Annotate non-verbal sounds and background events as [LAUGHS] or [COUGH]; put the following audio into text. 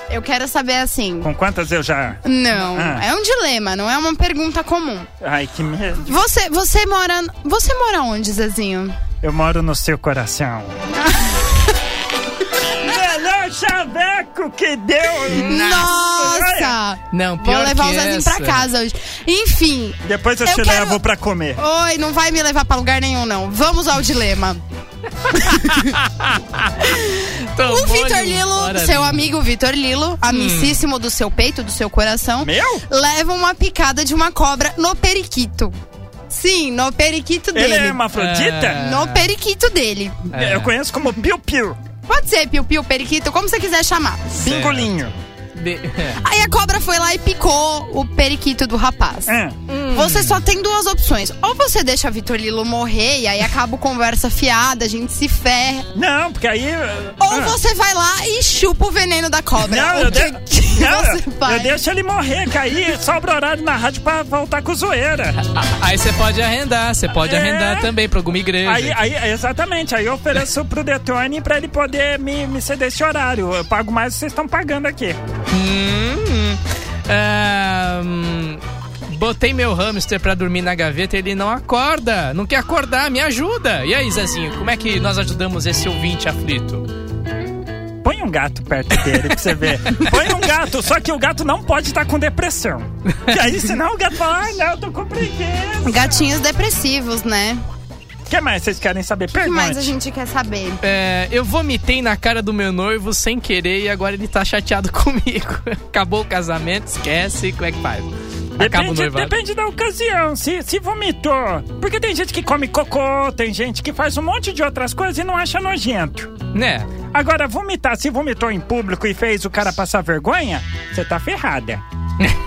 Eu quero saber assim. Com quantas eu já. Não, Ah. é um dilema, não é uma pergunta comum. Ai, que medo. Você, você mora. Você mora onde, Zezinho? Eu moro no [LAUGHS] seu coração. Melhor chaveco que deu. Nossa! Não, Vou pior levar que o Zezinho pra essa. casa hoje. Enfim. Depois eu, Eu te quero- levo pra comer. Oi, não vai me levar pra lugar nenhum, não. Vamos ao dilema. Tomou O Um Vitor de Lilo, fora, seu né? amigo Vitor Lilo, amicíssimo do seu peito, do seu coração, Hum. Meu? leva uma picada de uma cobra no periquito. Sim, no periquito Ele dele. é hermafrodita? É. No periquito dele. É. Eu conheço como Piu Piu. Pode ser piu-piu, periquito, como você quiser chamar. Pingolinho. [LAUGHS] Be- Aí a cobra foi lá e picou o periquito do rapaz. Ah. Você só tem duas opções. Ou você deixa Vitor Lilo morrer e aí acaba o conversa fiada, a gente se ferra. Não, porque aí. Ou ah. você vai lá e chupa o veneno da cobra. Não, O eu, que, de- que [LAUGHS] Não, você eu- eu faz? deixo ele morrer, cair, sobra horário na rádio pra voltar com zoeira. Ah, Aí você pode arrendar, você pode É. arrendar também pra alguma igreja. Aí, aí, exatamente, aí eu ofereço pro Detone pra ele poder me, me ceder esse horário. Eu pago mais do que vocês estão pagando aqui. Hum, hum. Ah, hum. Botei meu hamster pra dormir na gaveta e ele não acorda. Não quer acordar, me ajuda. E aí, Zezinho, como é que nós ajudamos esse ouvinte aflito? Põe um gato perto dele pra você ver. Põe um gato, só que o gato não pode estar com depressão. Que aí senão o gato fala, ai não, eu tô com preguiça. Gatinhos depressivos, né? O que mais vocês querem saber? O que Pergunte. mais a gente quer saber? É, eu vomitei na cara do meu noivo sem querer e agora ele tá chateado [LAUGHS] comigo. Acabou o casamento, esquece, como é que faz? Acaba o Depende, noivado. depende da ocasião, se, se vomitou. Porque tem gente que come cocô, tem gente que faz um monte de outras coisas e não acha nojento. Né? Agora, vomitar, se vomitou em público e fez o cara passar vergonha, você tá [LAUGHS] ferrada.